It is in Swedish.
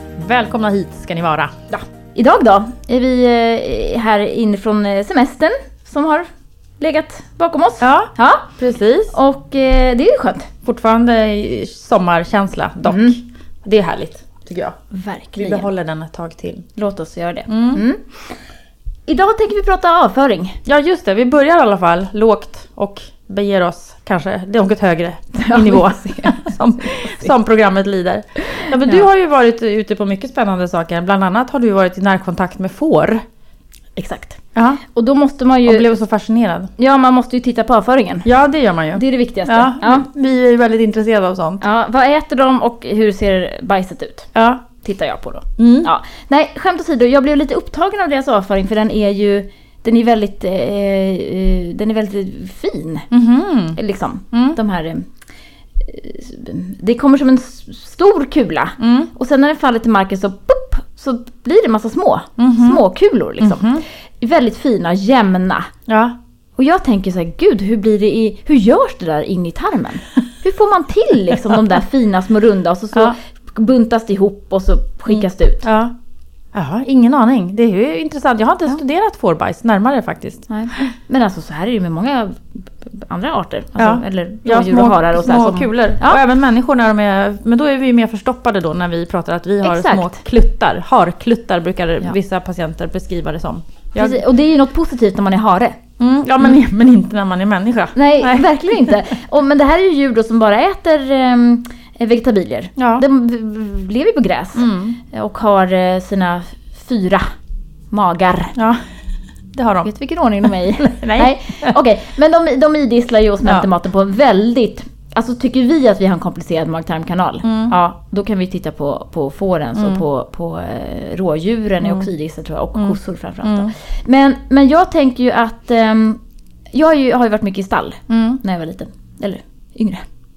Välkomna hit ska ni vara. Ja. Idag då är vi eh, här inne från eh, semestern som har legat bakom oss. Ja, Ja, precis. och eh, det är ju skönt. Fortfarande sommarkänsla dock. Mm. Det är härligt tycker jag. Vi Verkligen. behåller den ett tag till. Låt oss göra det. Mm. Mm. Idag tänker vi prata avföring. Ja just det, vi börjar i alla fall lågt och beger oss kanske något högre i nivå som, som programmet lider. Ja, men Ja. Du har ju varit ute på mycket spännande saker. Bland annat har du varit i närkontakt med får. Exakt. Ja. Och då måste man Och ju... blev så fascinerad. Ja, man måste ju titta på avföringen. Ja det gör man ju. Det är det viktigaste. Ja, Ja. Vi är ju väldigt intresserade av sånt. Ja, vad äter de och hur ser bajset ut? Ja. Tittar jag på då. Mm. Ja. Nej, skämt åsido, jag blev lite upptagen av deras avföring för den är ju den är väldigt, eh, eh, den är väldigt fin. Mhm. Liksom. Mm. De här... Eh, det kommer som en stor kula. Mm. Och sen när den faller till marken så, pop, så blir det massa små, Mhm. små kulor liksom. Mhm. Väldigt fina, jämna. Ja. Och jag tänker så här, gud hur blir det i, hur görs det där in i tarmen? Hur får man till liksom de där fina små runda och så, så Ja. buntas det ihop och så skickas det ut? Ja. Ja, ingen aning. Det är ju intressant. Jag har inte studerat fårbajs närmare faktiskt. Nej. Men alltså så här är det ju med många andra arter. Alltså, Ja. Eller Ja, rådjur och harar och så här små som- kulor. Ja. Och även människor när de är... Men då är vi ju mer förstoppade då när vi pratar att vi har Exakt. små kluttar. Harkluttar brukar Ja. vissa patienter beskriva det som. Jag, Precis, och det är ju något positivt när man är hare. mm, ja men, men inte när man är människa. Nej, verkligen inte. Och, men det här är ju djur då som bara äter um, vegetabilier. Ja. De lever ju på gräs Mm. och har eh, sina fyra magar. Ja, det har de. Vet vilken ordning de är i? Nej. Okej, men de, de idisslar ju och smälter Ja. maten på en väldigt... Alltså tycker vi att vi har en komplicerad mag-tarmkanal, Mm. ja då kan vi titta på, på fårens och på, på eh, rådjuren är också idisslar tror jag, och kossor framförallt. Mm. Men, men jag tänker ju att... ehm, jag har ju, har ju varit mycket i stall Mm. när jag var liten. Eller yngre.